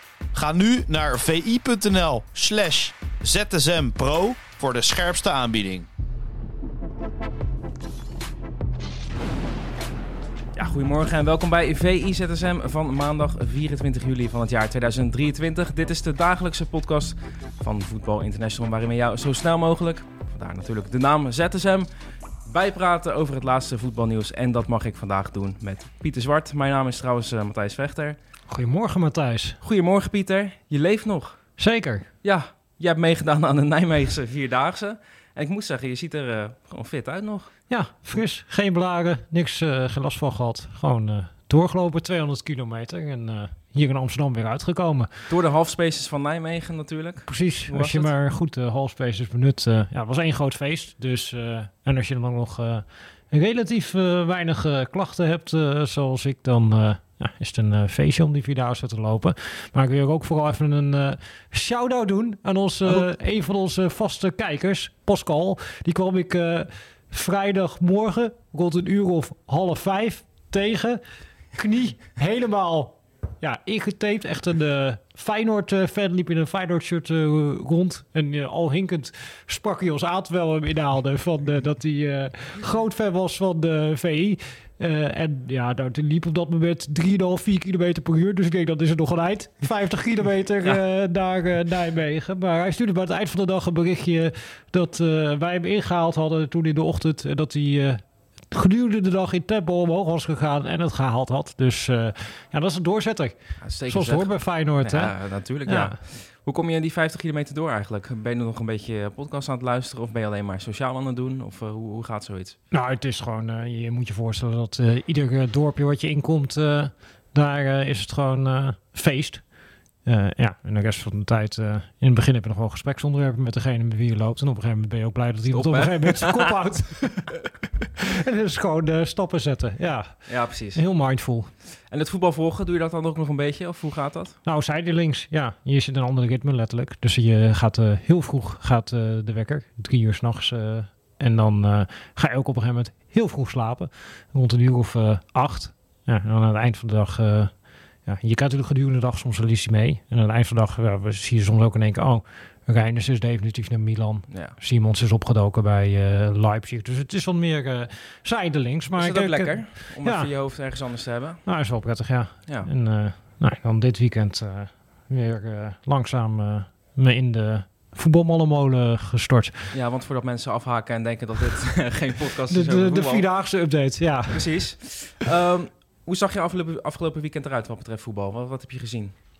Ga nu naar vi.nl slash zsmpro voor de scherpste aanbieding. Goedemorgen en welkom bij VIZSM van maandag 24 juli van het jaar 2023. Dit is de dagelijkse podcast van Voetbal International waarin we jou zo snel mogelijk, vandaar natuurlijk de naam ZSM, bijpraten over het laatste voetbalnieuws. En dat mag ik vandaag doen met Pieter Zwart. Mijn naam is trouwens uh, Matthijs Vechter. Goedemorgen Matthijs. Goedemorgen Pieter, je leeft nog. Zeker. Ja, jij hebt meegedaan aan de Nijmeegse Vierdaagse. En ik moet zeggen, je ziet er uh, gewoon fit uit nog. Ja, fris. Geen blaren, niks, uh, geen last van gehad. Gewoon uh, doorgelopen, 200 kilometer. En hier in Amsterdam weer uitgekomen. Door de halfspaces van Nijmegen natuurlijk. Precies, als je het? maar goed de halfspaces benut. ja, het was één groot feest. Dus, en als je dan nog relatief weinig klachten hebt, zoals ik, dan ja, is het een uh, feestje om die Vierdaagse te lopen. Maar ik wil ook vooral even een uh, shout-out doen aan uh, oh. een van onze vaste kijkers, Pascal. Die kwam ik vrijdagmorgen rond een uur of half vijf tegen. Knie helemaal ja, ingetaped. Echt een uh, Feyenoord-fan liep in een Feyenoord-shirt uh, rond. En uh, al hinkend sprak hij ons aan terwijl we hem inhaalden... Van, dat hij groot fan was van de VI. en ja, nou, die liep op dat moment 3,5, 4 kilometer per uur. Dus ik denk, dat is er nog een eind. 50 kilometer ja. naar Nijmegen. Maar hij stuurde bij het eind van de dag een berichtje... dat wij hem ingehaald hadden toen in de ochtend. En dat hij gedurende de dag in tempo omhoog was gegaan en het gehaald had. Dus uh, ja, dat is een doorzetter. Ja, Zoals hoort bij Feyenoord. Ja, hè? natuurlijk. Ja. ja. Hoe kom je in die 50 kilometer door eigenlijk? Ben je nog een beetje podcast aan het luisteren of ben je alleen maar sociaal aan het doen? Of uh, hoe, hoe gaat zoiets? Nou, het is gewoon, uh, je moet je voorstellen dat ieder dorpje wat je inkomt, daar is het gewoon feest. Uh, ja, en de rest van de tijd, uh, in het begin heb je nog wel gespreksonderwerpen met degene met wie je loopt. En op een gegeven moment ben je ook blij dat iemand op, op een gegeven moment zijn kop houdt. en dus gewoon uh, stappen zetten. Ja. ja, precies. Heel mindful. En het voetbal volgen, doe je dat dan ook nog een beetje? Of hoe gaat dat? Nou, zijdelings, ja. Je zit een andere ritme letterlijk. Dus je gaat heel vroeg gaat, de wekker, drie uur s'nachts. en dan ga je ook op een gegeven moment heel vroeg slapen. Rond een uur of acht. Ja, en dan aan het eind van de dag ja, je krijgt natuurlijk gedurende de dag soms een liefde mee. En aan het eind van de dag ja, we zien soms ook in één keer... oh, Reinders is definitief naar Milan. Ja. Simons is opgedoken bij uh, Leipzig. Dus het is wat meer uh, zijdelings. Maar is dat ook lekker? Om ja. even je hoofd ergens anders te hebben? Nou, is wel prettig, ja. ja. En uh, nou, dan dit weekend weer langzaam me in de voetbalmallenmolen gestort. Ja, want voordat mensen afhaken en denken dat dit geen podcast de, is De, de vierdaagse update, ja. Precies. Um, hoe zag je afgelopen, afgelopen weekend eruit wat betreft voetbal? Wat, wat heb je gezien?